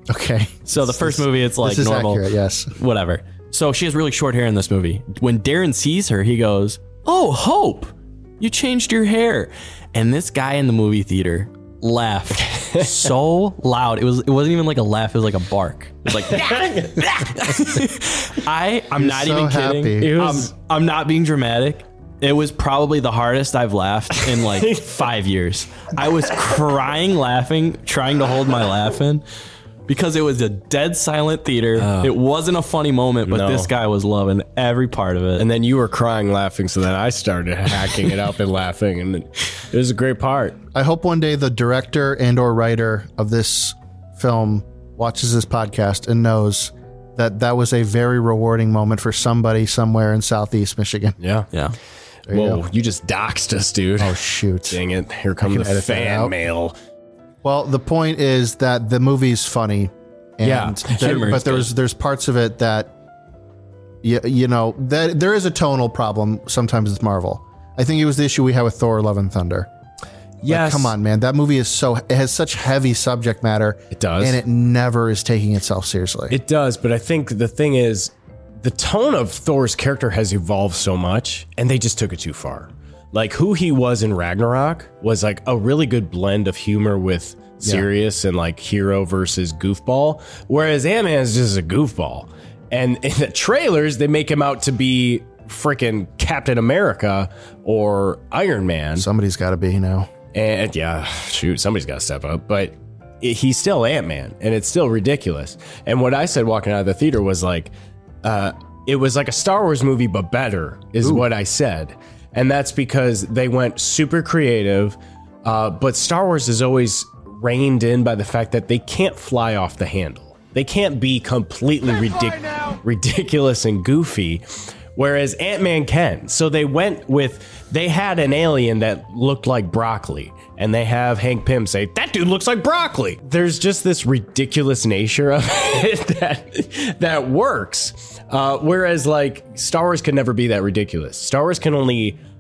Okay, So the first movie, it's like this is normal accurate. Yes. whatever. So she has really short hair in this movie. When Darren sees her, he goes, "Oh, Hope, you changed your hair." And this guy in the movie theater laughed so loud. It was it wasn't even like a laugh, it was like a bark. It was like I I'm not so even kidding. happy. It was- I'm, I'm not being dramatic. It was probably the hardest I've laughed in like five years. I was crying, laughing, trying to hold my laugh in because it was a dead silent theater. It wasn't a funny moment, but No. this guy was loving every part of it. And then you were crying laughing, so then I started hacking it up and laughing, and it was a great part. I hope one day the director and or writer of this film watches this podcast and knows that that was a very rewarding moment for somebody somewhere in Southeast Michigan. Yeah. yeah. Whoa, you, just doxed us, dude. Oh shoot. Dang it. Here comes the edit that fan out. mail. Well, the point is that the movie's funny. And Yeah, there- humor is but there's there's parts of it that you, you know, that there is a tonal problem sometimes with Marvel. I think it was the issue we had with Thor Love and Thunder. Yes. Come on, man. That movie is so it has such heavy subject matter. It does. And it never is taking itself seriously. It does, but I think the thing is, the tone of Thor's character has evolved so much, and they just took it too far. Like who he was in Ragnarok was like a really good blend of humor with serious and like hero versus goofball. Whereas Ant Man is just a goofball, and in the trailers they make him out to be freaking Captain America or Iron Man. Somebody's got to be, you know. And yeah, shoot, somebody's got to step up. But it, he's still Ant Man, and it's still ridiculous. And what I said walking out of the theater was like, uh, it was like a Star Wars movie, but better, is what I said. And that's because they went super creative. Uh, but Star Wars is always reined in by the fact that they can't fly off the handle. They can't be completely ridic- ridiculous and goofy, whereas Ant Man can. So they went with, they had an alien that looked like broccoli, and they have Hank Pym say, That dude looks like broccoli. There's just this ridiculous nature of it that, that works. Uh, whereas, like, Star Wars could never be that ridiculous. Star Wars can only